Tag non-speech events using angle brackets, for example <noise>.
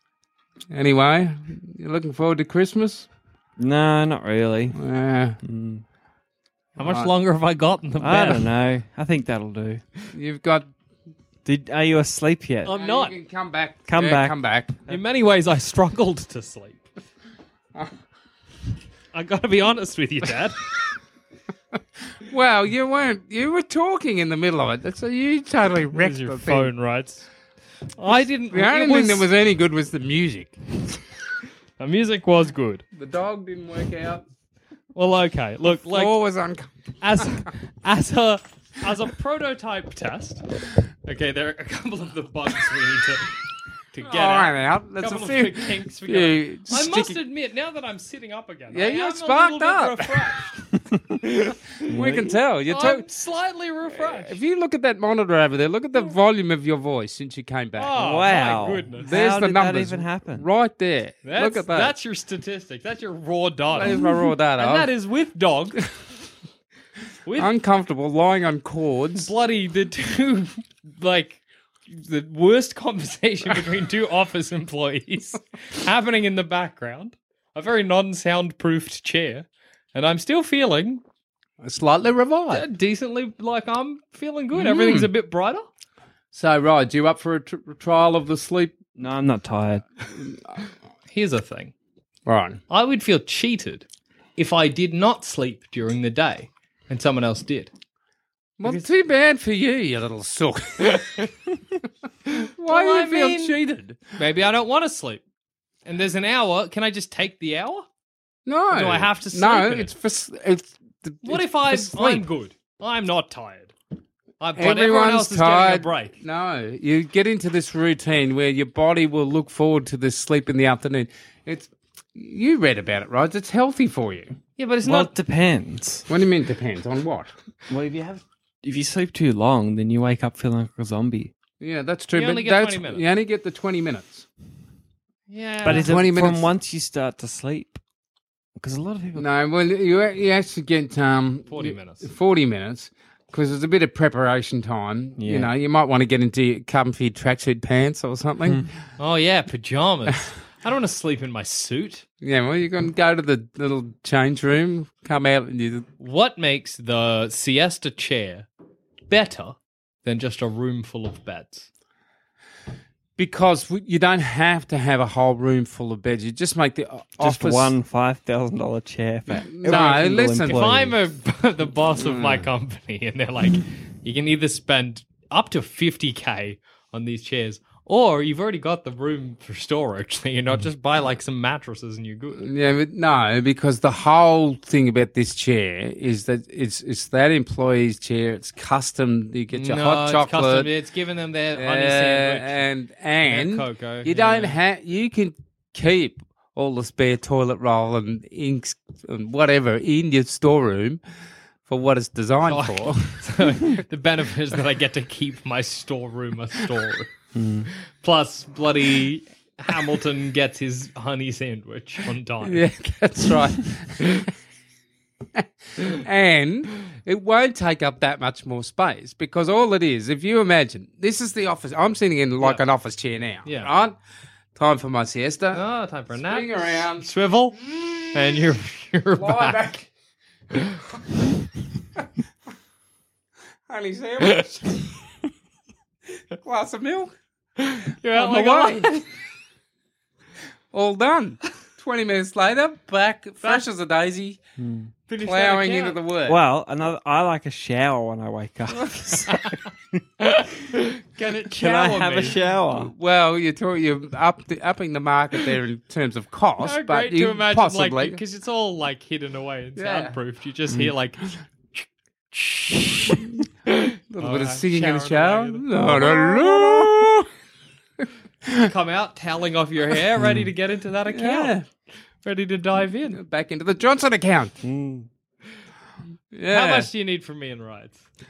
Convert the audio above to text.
Anyway, you looking forward to Christmas? No, not really. Ah, Mm. How much Right. longer have I got in the I bed? don't know. I think that'll do. you've got. Did are you asleep yet? I'm not. You can come back. Come Yeah, back. Come back. In many ways, I struggled to <laughs> sleep. I gotta be honest with you, Dad. Well, you weren't. You were talking in the middle of it. That's so you totally wrecked There's your the phone phone. rights. I didn't. The only it was, thing that was any good was the music. the music was good. The dog didn't work out. Well, okay. Look, like Floor was uncomfortable. as as a as a prototype test. Okay, there are a couple of the bugs we need to to get Iron out. out. That's a couple few. of the kinks we few got. I must sticky- admit, now that I'm sitting up again, Yeah, I you're am a little sparked bit up. <laughs> refreshed. We can tell. You're to- I'm slightly refreshed. if you look at that monitor over there, look at the volume of your voice since you came back. Oh, wow. my goodness. There's How the did that numbers even happen? right there. That's, look at that. That's your statistic. That's your raw data. There's my raw data. <laughs> and that is with dog. with uncomfortable, lying on cords. bloody the two <laughs> like the worst conversation between two office employees happening in the background a very non-soundproofed chair and i'm still feeling Slightly uh, revived. decently like i'm feeling good everything's a bit brighter So, right, you up for a tr- trial of the sleep? No, I'm not tired. here's the thing Right. i would feel cheated if i did not sleep during the day and someone else did Well, too bad for you, you little <laughs> sook. Why Well, I do you feel mean- cheated? maybe i don't want to sleep and there's an hour can i just take the hour No. Do I have to No, sleep in it's for. s- It's, What it's if I, for sleep. I'm good? I'm not tired. I, but everyone Everyone's else is tired. getting a break. No, you get into this routine where your body will look forward to this sleep in the afternoon. It's you read about it, right? It's healthy for you. Yeah, but it's Well, not. it depends. What do you mean? Depends on what? Well, if you have, if you sleep too long, then you wake up feeling like a zombie. Yeah, that's true. You but only get that's, 20 minutes. You only get the twenty minutes. Yeah, But it's 20 it minutes. from once you start to sleep, because a lot of people. No, well, you you actually get um 40 you- minutes. Forty minutes. Because there's a bit of preparation time, you Yeah. Hmm. know. You might want to get into your comfy tracksuit pants or something. oh yeah, pajamas. <laughs> I don't want to sleep in my suit. Yeah, well, you can go to the little change room, come out, and you What makes the siesta chair better than just a room full of beds? because w- you don't have to have a whole room full of beds. You just make the o- Just office one five thousand dollar chair for No, every single listen, if If employee. I'm a, <laughs> the boss of Hmm. my company and they're like, you can either spend up to 50K on these chairs or you've already got the room for storage, <laughs> so you know, Hmm. just buy like some mattresses and you're good. Yeah, but no, because the whole thing about this chair is that it's it's that employee's chair. It's custom. You get your no, hot it's custom- chocolate. It's, giving them their uh, honey sandwich. and and cocoa, you don't yeah. have you can keep all the spare toilet roll and inks and whatever in your storeroom for what it's designed for. <laughs> So the benefit is that I get to keep my storeroom a storeroom. Mm. Plus, bloody Hamilton gets his honey sandwich on time. Yeah, <laughs> that's right. and it won't take up that much more space because all it is, if you imagine, this is the office. I'm sitting in like an office chair now. Yeah. Right? Time for my <laughs> siesta. Ah, time for a nap. Swing around. Mm. swivel, and you're you're Lie back. back. <laughs> Honey sandwich. Glass of milk. You're out on like the a way. light. All <laughs> done. 20 minutes later, back, fresh as a daisy, Finish that plowing account. into the work. well, another. I like a shower when I <laughs> wake up. <laughs> Can it Can I shower have me? a shower? Well, you're talk, you're up the, upping the market there in terms of cost, So but great you to imagine, possibly Mm. like, because it's all like hidden away and Yeah. soundproofed. You just hear like a little bit of Oh, singing in the shower shower. in the No, no, no, come out, toweling off your hair, ready to get into that account, ready to dive no. <laughs> in. Back into the Johnson account. Mm. Yeah, How much do you need from me in rides?